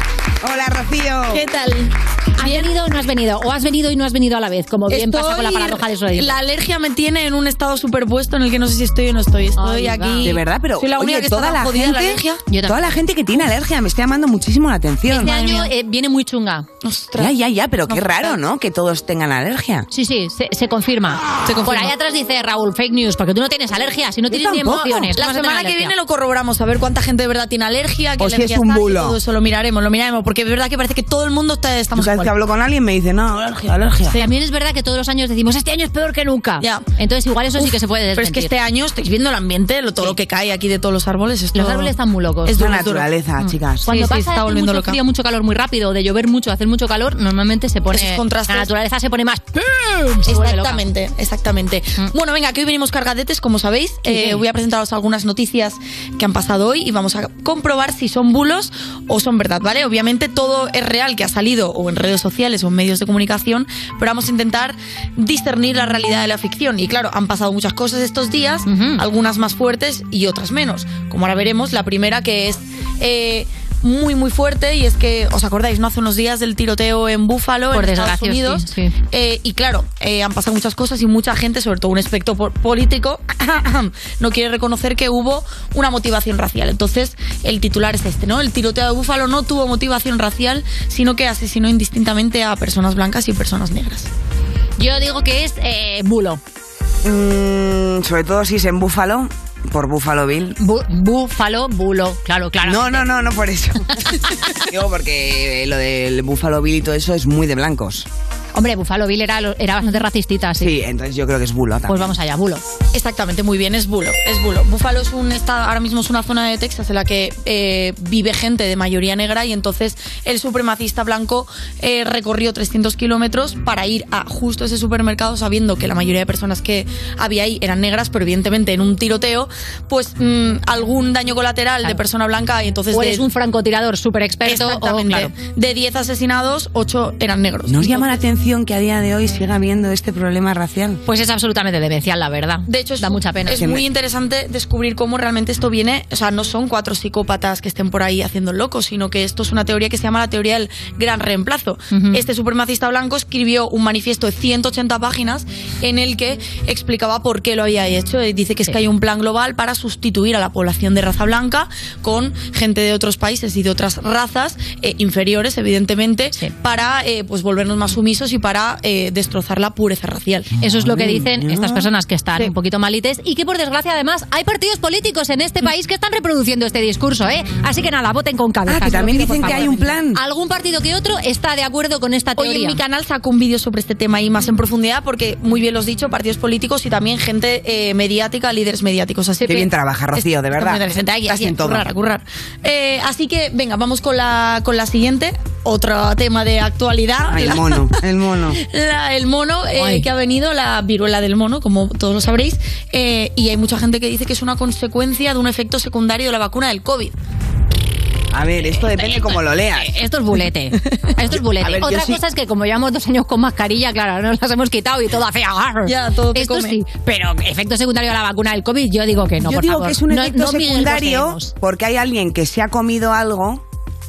Hola, Rocío. ¿Qué tal? ¿Has venido o no has venido? ¿O has venido y no has venido a la vez? Como bien pasa con la paradoja de Schrödinger. La alergia me tiene en un estado superpuesto en el que no sé si estoy o no estoy. Ay, Estoy aquí. va. De verdad, pero soy la oye, única que está toda tan la jodida de la gente- alergia. Yo toda la gente que tiene alergia me está llamando muchísimo la atención. Este Madre año mía. eh, viene muy chunga. Ya, ya, ya, pero qué No, raro, ¿no? Que todos tengan alergia. Sí, sí, se, se confirma. Por ahí atrás dice Raúl, fake news, porque tú no tienes alergia, si no tienes ni emociones. ¿cómo La vas a tener semana que alergia? viene lo corroboramos a ver cuánta gente de verdad tiene alergia, qué O si alergia Pues es un está, y bulo. Todo eso lo miraremos, lo miraremos, porque es verdad que parece que todo el mundo está estamos Cada vez que hablo con alguien me dice, no, alergia, alergia. También es verdad que todos los años decimos, este año es peor que nunca. Entonces igual eso sí que se puede Pero es que este desmentir. año estáis viendo el ambiente, lo- todo lo que cae aquí de todos los árboles. es Los todo- árboles están muy locos. Es La duro, es duro. naturaleza, Mm. chicas. Cuando Sí, sí, pasa está de hacer volviendo mucho loca. frío, mucho calor muy rápido, de llover mucho, hacer mucho calor, normalmente se pone... Esos contrastes. La naturaleza se pone más... ¡pum! Se vuelve loca. Mm. Exactamente, exactamente. Bueno, venga, que hoy venimos cargadetes, como sabéis. Eh, sí. Voy a presentaros algunas noticias que han pasado hoy y vamos a comprobar si son bulos o son verdad, ¿vale? Obviamente todo es real que ha salido o en redes sociales o en medios de comunicación, pero vamos a intentar discernir la realidad de la ficción. Y claro, han pasado muchas cosas estos días, algunas más fuertes y otras menos. Como ahora veremos, la primera que es... eh, muy muy fuerte y es que os acordáis no hace unos días del tiroteo en Búfalo Por en Estados desgracia, sí, Unidos sí. eh, y claro, eh, han pasado muchas cosas y mucha gente, sobre todo un aspecto po- político, no quiere reconocer que hubo una motivación racial. Entonces, el titular es este, ¿no? El tiroteo de Búfalo no tuvo motivación racial, sino que asesinó indistintamente a personas blancas y personas negras. Yo digo que es eh, bulo. Mm, sobre todo si es en Búfalo, por Búfalo Bill. Bu- búfalo, bulo, claro, claro. No, no, no, no por eso. Digo, porque eh, lo del Búfalo Bill y todo eso es muy de blancos. Hombre, Búfalo Bill era, lo- era bastante racistita, sí. Sí, entonces yo creo que es bulo también. Pues vamos allá, bulo. Exactamente, muy bien, es bulo, es bulo. Búfalo es un estado, ahora mismo es una zona de Texas en la que eh, vive gente de mayoría negra y entonces el supremacista blanco eh, recorrió 300 kilómetros para ir a justo ese supermercado sabiendo que la mayoría de personas que había ahí eran negras, pero evidentemente en un tiroteo, pues mm, algún daño colateral de persona blanca y entonces... O eres de- un francotirador súper experto. O, Exactamente. claro. De 10 asesinados, 8 eran negros. ¿No os llama la atención que a día de hoy siga habiendo este problema racial? Pues es absolutamente demencial, la verdad. De hecho, da mucha pena. Es muy interesante descubrir cómo realmente esto viene. O sea, no son cuatro psicópatas que estén por ahí haciendo locos, sino que esto es una teoría que se llama la teoría del gran reemplazo. Ujú. Este supremacista blanco escribió un manifiesto de 180 páginas en el que explicaba por qué lo había hecho. Y Dice que es que hay un plan global para sustituir a la población de raza blanca con gente de otros países y de otras razas eh, inferiores, evidentemente, para eh, pues volvernos más sumisos y para eh, destrozar la pureza racial. Eso es lo que dicen estas personas que están un poquito malites y que por desgracia además hay partidos políticos en este país que están reproduciendo este discurso, ¿eh? Así que nada, voten con cabeza. Ah, que os lo también pido, por dicen que favor. hay un plan. Algún partido que otro está de acuerdo con esta Hoy teoría. en mi canal saco un vídeo sobre este tema y más en profundidad porque muy bien los dicho, partidos políticos y también gente eh, mediática, líderes mediáticos. Así Qué que- bien trabaja, Rocío, de Está verdad. muy interesante. Ahí, Estás ahí, en todo. currar, a currar. Eh, así que venga, vamos con la, con la siguiente. Otro tema de actualidad. Ay, La- el mono, el mono. la- el mono eh, Ay. que ha venido, la viruela del mono, como todos lo sabréis, eh, y hay mucha gente que dice que es una consecuencia de un efecto secundario de la vacuna del COVID. A ver, esto depende cómo lo leas. Eh, Esto es bulete. Esto es bulete. A ver, yo Otra sí- cosa es que como llevamos dos años con mascarilla, claro, ahora nos las hemos quitado y todo hace agarro. Ya, todo que Esto come. sí. Pero efecto secundario de la vacuna del COVID, yo digo que no, Yo por digo favor. que es un No- efecto no Miguel secundario Bosé. porque hay alguien que se ha comido algo